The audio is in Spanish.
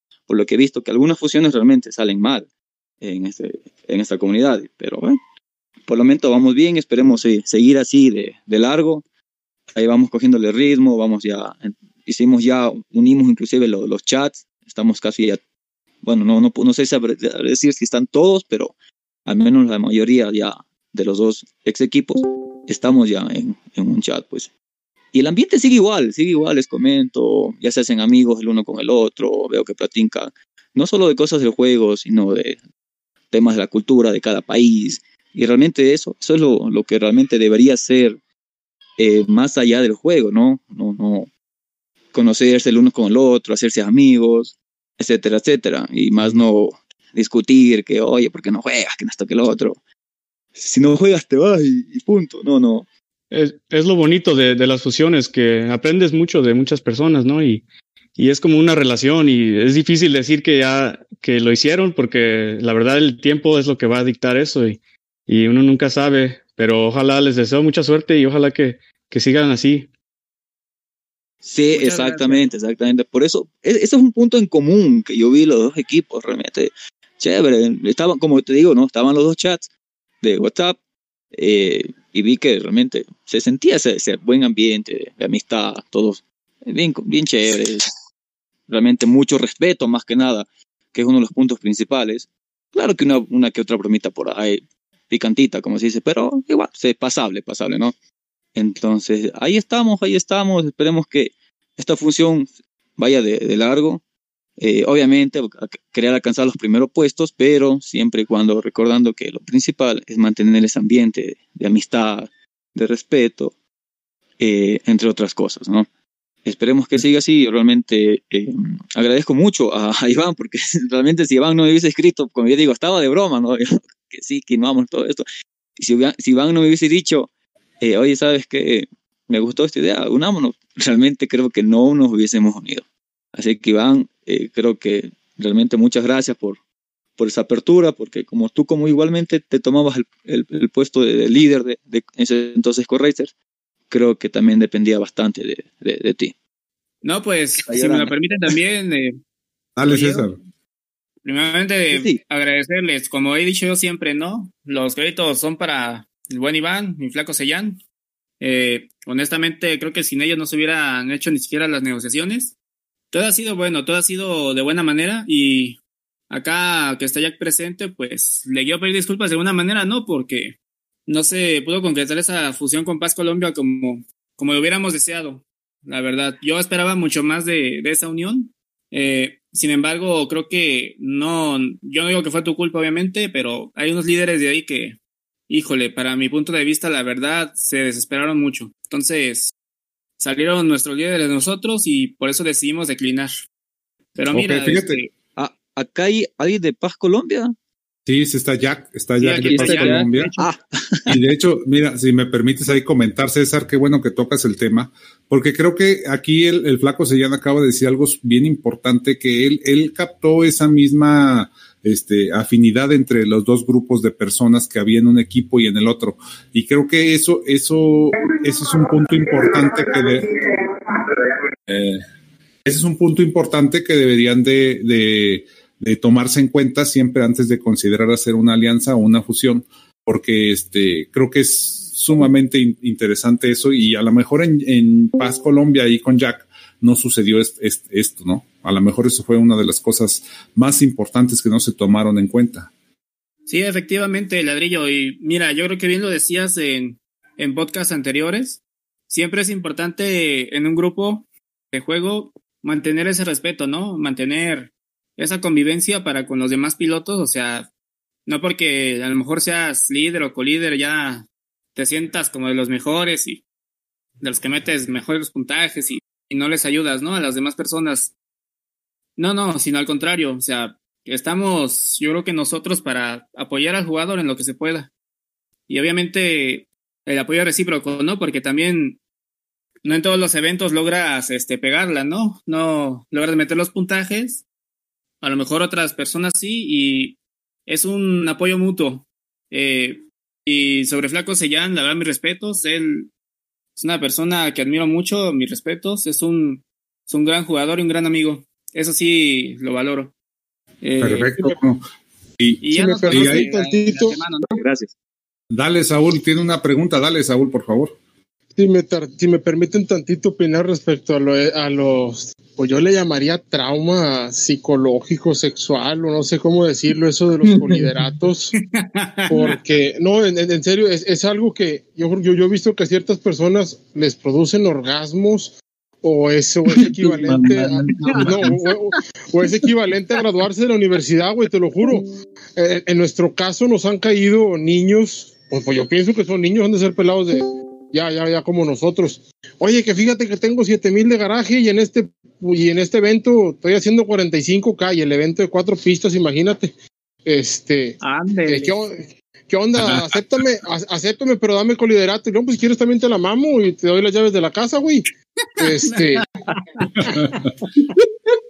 por lo que he visto, que algunas fusiones realmente salen mal en, este, en esta comunidad, pero bueno, por lo menos vamos bien, esperemos eh, seguir así de, de, largo, ahí vamos cogiéndole ritmo, vamos ya, hicimos ya, unimos inclusive los, los chats, estamos casi ya, bueno, no, no, no sé si decir si están todos, pero al menos la mayoría ya de los dos ex equipos estamos ya en, un chat, pues. Y el ambiente sigue igual, sigue igual, les comento, ya se hacen amigos el uno con el otro, veo que platican, no solo de cosas del juego, sino de temas de la cultura de cada país. Y realmente eso, eso es lo, lo que realmente debería ser eh, más allá del juego, ¿no? No, no conocerse el uno con el otro, hacerse amigos, etcétera, etcétera. Y más no discutir que, oye, ¿por qué no juegas? Que no esto que el otro si no juegas te vas y, y punto. No, no. Es, es lo bonito de, de, las fusiones, que aprendes mucho de muchas personas, ¿no? Y, y es como una relación y es difícil decir que ya que lo hicieron porque la verdad el tiempo es lo que va a dictar eso y, y uno nunca sabe, pero ojalá les deseo mucha suerte y ojalá que, que sigan así. Sí, Muchas exactamente, gracias. exactamente. Por eso, ese es un punto en común que yo vi los dos equipos realmente chévere. Estaban, como te digo, ¿no? Estaban los dos chats de WhatsApp eh, y vi que realmente se sentía ese, ese buen ambiente de, amistad, todos bien, bien chéveres, realmente mucho respeto más que nada, que es uno de los puntos principales. Claro que una, una que otra bromita por ahí, picantita, como se dice, pero igual, es pasable, pasable, ¿no? Entonces, ahí estamos, ahí estamos, esperemos que esta función vaya de, de largo, eh, obviamente, querer alcanzar los primeros puestos, pero siempre y cuando recordando que lo principal es mantener ese ambiente de, de amistad, de respeto, eh, entre otras cosas, ¿no? Esperemos que siga así. Realmente eh, agradezco mucho a, a, Iván, porque realmente si Iván no me hubiese escrito, como yo digo, estaba de broma, ¿no? que sí, que no vamos todo esto. Y si, si Iván no me hubiese dicho, eh, oye, ¿sabes qué? Me gustó esta idea, unámonos. Realmente creo que no nos hubiésemos unido. Así que Iván, eh, creo que realmente muchas gracias por, por esa apertura, porque como tú como igualmente te tomabas el, el, el puesto de, de, líder de, de ese entonces Corracers, creo que también dependía bastante de, de, de ti. No, pues, si me lo permiten también... Eh, Dale, César. Primeramente, sí, sí. agradecerles, como he dicho yo siempre, ¿no? Los créditos son para el buen Iván, mi flaco Sellán. Eh, honestamente, creo que sin ellos no se hubieran hecho ni siquiera las negociaciones todo ha sido bueno, todo ha sido de buena manera y acá que está Jack presente, pues le quiero pedir disculpas de alguna manera, ¿no? Porque no se pudo concretar esa fusión con Paz Colombia como, como lo hubiéramos deseado, la verdad. Yo esperaba mucho más de, de esa unión. Eh, sin embargo, creo que no, yo no digo que fue tu culpa, obviamente, pero hay unos líderes de ahí que, híjole, para mi punto de vista, la verdad, se desesperaron mucho. Entonces, salieron nuestros líderes de nosotros y por eso decidimos declinar. Pero mira, fíjate. este, Ah, acá hay, hay de Paz Colombia. Sí, sí está Jack, está Jack de Paz Jack, Colombia. Ah, Y de hecho, mira, si me permites ahí comentar, César, qué bueno que tocas el tema, porque creo que aquí el, el flaco Sellán acaba de decir algo bien importante, que él, él captó esa misma este, afinidad entre los dos grupos de personas que había en un equipo y en el otro. Y creo que eso, eso, eso es un punto importante que eh, ese es un punto importante que deberían de, de, tomarse en cuenta siempre antes de considerar hacer una alianza o una fusión, porque este, creo que es sumamente in- interesante eso y a lo mejor en, en Paz Colombia y con Jack no sucedió est- est- esto, ¿no? A lo mejor eso fue una de las cosas más importantes que no se tomaron en cuenta. Sí, efectivamente, ladrillo. Y mira, yo creo que bien lo decías en, en podcasts anteriores. Siempre es importante en un grupo de juego mantener ese respeto, ¿no? Mantener esa convivencia para con los demás pilotos. O sea, no porque a lo mejor seas líder o colíder ya te sientas como de los mejores y de los que metes mejores puntajes y, y no les ayudas, ¿no? A las demás personas. No, no, sino al contrario. O sea, estamos, yo creo que nosotros para apoyar al jugador en lo que se pueda. Y obviamente el apoyo recíproco, ¿no? Porque también no en todos los eventos logras este, pegarla, ¿no? No logras meter los puntajes. A lo mejor otras personas sí, y es un apoyo mutuo. Eh, y sobre Flaco Sellán, la verdad, mis respetos. Él es una persona que admiro mucho, mis respetos. Es un, es un gran jugador y un gran amigo. Eso sí lo valoro. Eh, Perfecto. Y, Y ya Si me nos tantito. gracias. dale, Saúl, tiene una pregunta, dale, Saúl, por favor. Si me, tar- si me permiten tantito opinar respecto a, lo, a los, pues yo le llamaría trauma psicológico, sexual, o no sé cómo decirlo, eso de los colideratos, porque, no, en, en- en serio, es, es algo que yo, yo, yo he visto que a ciertas personas les producen orgasmos, o eso es equivalente a, no, o, o- o es equivalente a graduarse de la universidad, güey, te lo juro. Eh, en nuestro caso nos han caído niños, pues, pues yo pienso que son niños, han de ser pelados de ya, ya, ya como nosotros. Oye, que fíjate que tengo 7000 de garaje y en este y en este evento estoy haciendo 45k y el evento de cuatro pistas, imagínate. Este, ¿qué, o- qué onda? Acéptame, acéptame, pero dame coliderato. Y no, pues si quieres también te la mamo y te doy las llaves de la casa, güey. Este,